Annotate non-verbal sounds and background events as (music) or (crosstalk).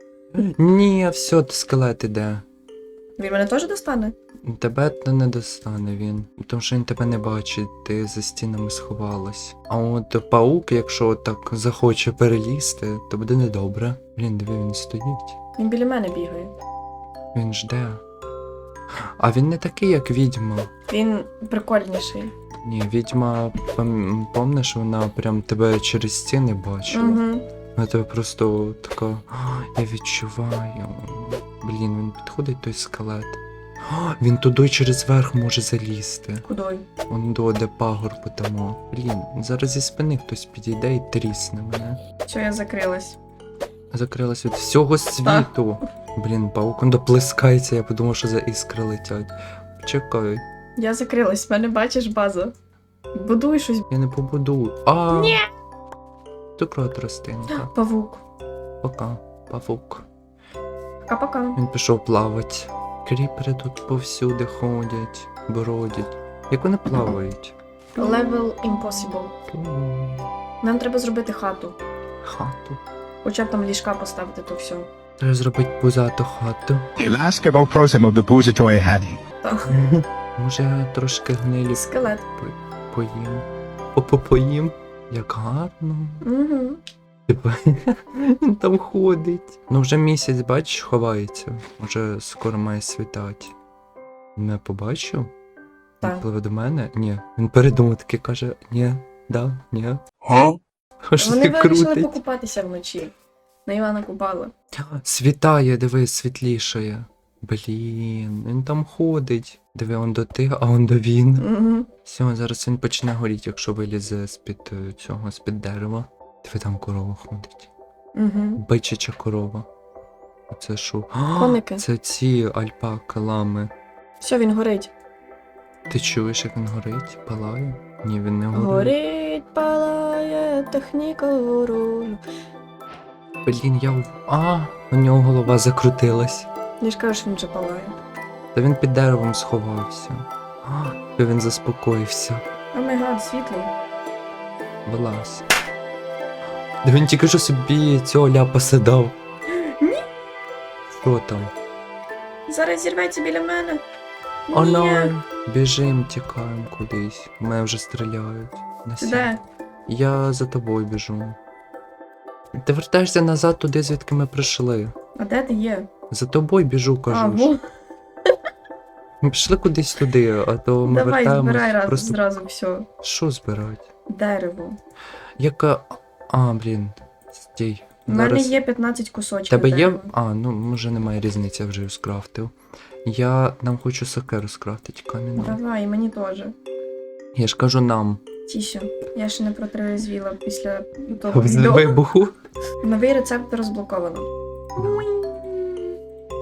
Ні, все, скелет іде. Він мене теж достане? Тебе то не достане він, тому що він тебе не бачить, ти за стінами сховалась. А от паук, якщо так захоче перелізти, то буде недобре. Блін, диви, він стоїть. Він біля мене бігає. Він жде. А він не такий, як відьма. Він прикольніший. Ні, відьма, пам- помниш, вона прям тебе через стіни бачила. Угу. Вона тебе просто така. «А, Я відчуваю. Блін, він підходить той скелет. «А, Він туди через верх може залізти. Кудой. Он до де пагорб тому. Блін, зараз зі спини хтось підійде і трісне мене. Все, я закрилась. Закрилась від всього світу. Блін, паук он доплескається, я подумав, що за іскри летять. Чекай, Я закрилась, в мене бачиш база. Будуй щось. я не побудую. А! Ні. Тукро тростинка. (gasps) Павук. Пока, павук. Пока-пока. Він пішов плавати. Кріпери тут повсюди ходять, бродять. Як вони плавають? Level impossible. Нам треба зробити хату. Хату. Хоча б там ліжка поставити, то все. Треба зробити пузату хату. The last about prosim of the Pusatoy Hattie. Може я трошки гнилі Скелет. поїм. Попоїм. Як гарно. Угу. Типа, він там ходить. Ну вже місяць, бачиш, ховається. Уже скоро має світати. Він мене побачив? Він Так. пливе до мене? Ні. Він передумав таки каже, ні, да, ні. Вони ти вирішили крутить. покупатися вночі. На Івана Купала. Світає, диви, світлішає. Блін, він там ходить. Диви, он до ти, а он до він. Угу. Все, зараз він почне горіти, якщо вилізе з-під е, цього, з-під дерева. Диви, там корова ходить. Угу. Бичача корова. Це що? Коники. Це ці альпаки, лами. Все, він горить. Ти чуєш, як він горить? Палає? Ні, він не горить. Горить, палає, техніка ворожа. Блін, я. в- А, у нього голова закрутилась. Я ж кажу, що він вже палає. Та він під деревом сховався. А, і він заспокоївся. О май гад, світло. Вилазь. Да він тільки що собі цього ляпаса дав. Ні. Що там? Зараз зірветься біля мене. О, Ні. ну, біжим, тікаємо кудись. Мене вже стріляють. На Ти сі- де? Я за тобою біжу. Ти вертаєшся назад туди, звідки ми прийшли. А де ти є? За тобою біжу, а, кажу. ж. Ми пішли кудись туди, а то ми Давай, вертаємось. збирай раз, просто... зразу все. Що збирати? Дерево. Яка. А, блін. Стій. У мене Зараз- є 15 кусочків. Тебе є. А, ну може немає різниці, я вже скрафтив. Я нам хочу сокеру скрафтити камінь. Давай, мені теж. Я ж кажу нам. Тіше. Я ще не протрезвіла після того відео. вибуху. Новий рецепт розблоковано.